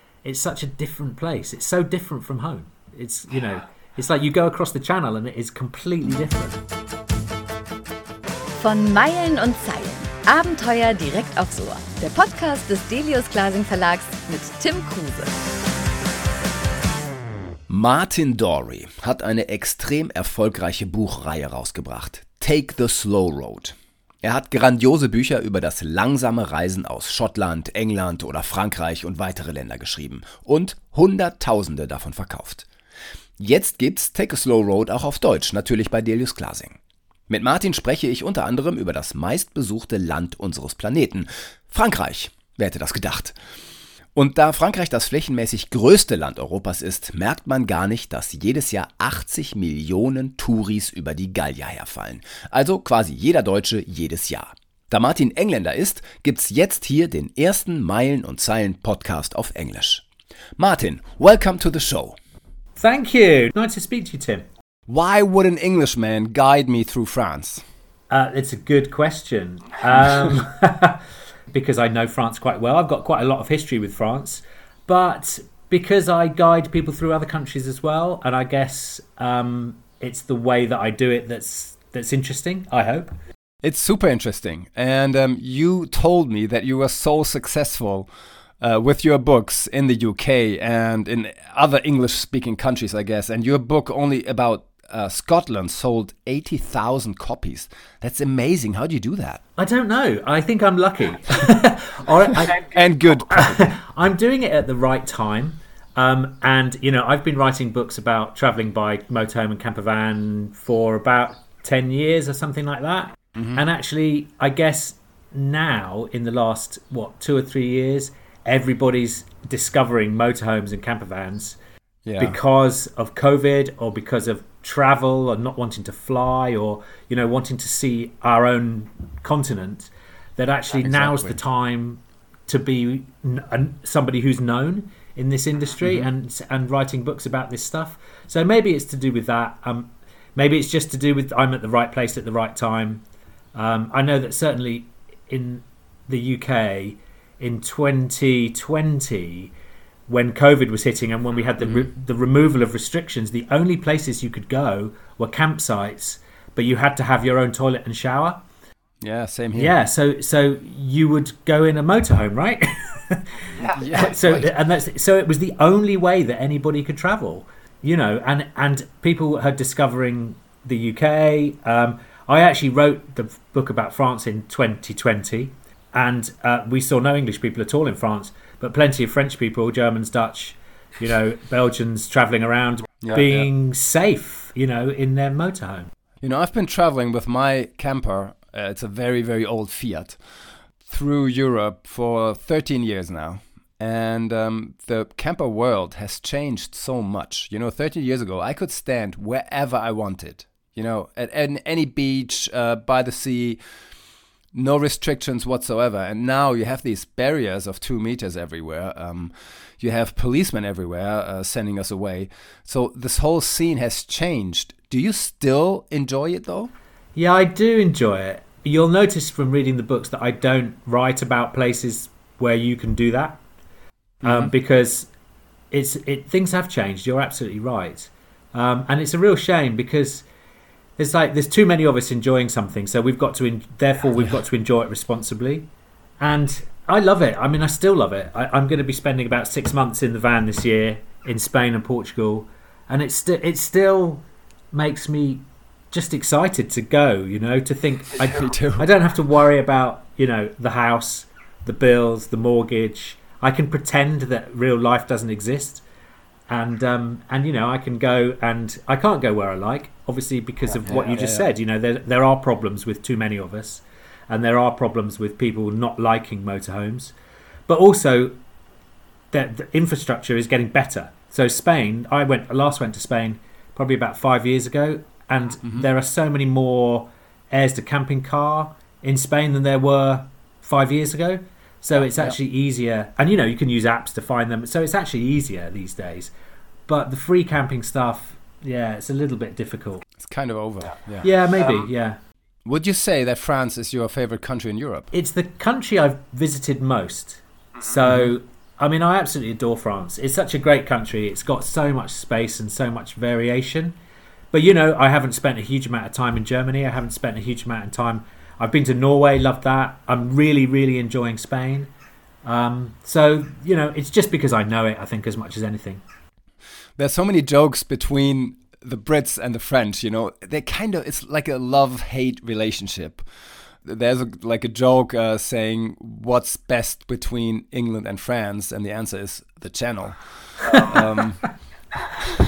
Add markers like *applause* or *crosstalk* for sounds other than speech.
it's such a different place. It's so different from home. It's you know, *sighs* it's like you go across the channel and it is completely different. Von Meilen und Zeilen. Abenteuer direkt aufs Ohr. Der Podcast des Delius Klasing Verlags mit Tim Kruse. Martin Dorey hat eine extrem erfolgreiche Buchreihe rausgebracht. Take the Slow Road. Er hat grandiose Bücher über das langsame Reisen aus Schottland, England oder Frankreich und weitere Länder geschrieben und Hunderttausende davon verkauft. Jetzt gibt's Take a Slow Road auch auf Deutsch, natürlich bei Delius Glasing. Mit Martin spreche ich unter anderem über das meistbesuchte Land unseres Planeten. Frankreich. Wer hätte das gedacht? Und da Frankreich das flächenmäßig größte Land Europas ist, merkt man gar nicht, dass jedes Jahr 80 Millionen Touris über die Gallier herfallen. Also quasi jeder Deutsche jedes Jahr. Da Martin Engländer ist, gibt's jetzt hier den ersten Meilen und Zeilen Podcast auf Englisch. Martin, welcome to the show. Thank you. Nice to speak to you, Tim. Why would an Englishman guide me through France? Uh, it's a good question. Um, *laughs* because I know France quite well. I've got quite a lot of history with France, but because I guide people through other countries as well, and I guess um, it's the way that I do it that's that's interesting. I hope it's super interesting. And um, you told me that you were so successful. Uh, with your books in the UK and in other English speaking countries, I guess, and your book only about uh, Scotland sold 80,000 copies. That's amazing. How do you do that? I don't know. I think I'm lucky. *laughs* I, *laughs* and good. *laughs* I'm doing it at the right time. Um, and, you know, I've been writing books about traveling by motorhome and camper van for about 10 years or something like that. Mm-hmm. And actually, I guess now, in the last, what, two or three years, everybody's discovering motorhomes and camper vans yeah. because of COVID or because of travel and not wanting to fly or you know wanting to see our own continent that actually exactly. now's the time to be n- somebody who's known in this industry mm-hmm. and and writing books about this stuff so maybe it's to do with that um, maybe it's just to do with I'm at the right place at the right time um, I know that certainly in the UK in 2020 when COVID was hitting and when we had the mm. re- the removal of restrictions, the only places you could go were campsites, but you had to have your own toilet and shower. Yeah, same here. Yeah, so so you would go in a motorhome, right? *laughs* yeah. yeah. *laughs* So and that's so it was the only way that anybody could travel, you know, and and people are discovering the UK. Um, I actually wrote the book about France in 2020, and uh, we saw no English people at all in France but plenty of French people, Germans, Dutch, you know, Belgians traveling around, yeah, being yeah. safe, you know, in their motorhome. You know, I've been traveling with my camper. Uh, it's a very, very old Fiat through Europe for 13 years now. And um, the camper world has changed so much. You know, 13 years ago, I could stand wherever I wanted. You know, at, at any beach, uh, by the sea, no restrictions whatsoever. And now you have these barriers of two meters everywhere. Um, you have policemen everywhere uh, sending us away. So this whole scene has changed. Do you still enjoy it though? Yeah, I do enjoy it. You'll notice from reading the books that I don't write about places where you can do that um, mm-hmm. because it's it things have changed. You're absolutely right, um, and it's a real shame because it's like there's too many of us enjoying something, so we've got to. En- therefore, we've got to enjoy it responsibly. And I love it. I mean, I still love it. I, am going to be spending about six months in the van this year in Spain and Portugal, and it still it still makes me just excited to go. You know, to think *laughs* I, I don't have to worry about you know the house, the bills, the mortgage. I can pretend that real life doesn't exist and um, and you know I can go and I can't go where I like, obviously because of what you just yeah, said. You know there there are problems with too many of us, and there are problems with people not liking motorhomes, but also that the infrastructure is getting better. So Spain, I went last went to Spain probably about five years ago, and mm-hmm. there are so many more aires de camping car in Spain than there were five years ago. So it's actually easier, and you know you can use apps to find them. So it's actually easier these days. But the free camping stuff, yeah, it's a little bit difficult. It's kind of over. Yeah, yeah maybe, um, yeah. Would you say that France is your favorite country in Europe? It's the country I've visited most. So, I mean, I absolutely adore France. It's such a great country. It's got so much space and so much variation. But, you know, I haven't spent a huge amount of time in Germany. I haven't spent a huge amount of time. I've been to Norway, loved that. I'm really, really enjoying Spain. Um, so, you know, it's just because I know it, I think, as much as anything. There's so many jokes between the Brits and the French, you know, they kind of, it's like a love hate relationship. There's a, like a joke uh, saying, What's best between England and France? And the answer is the channel. um,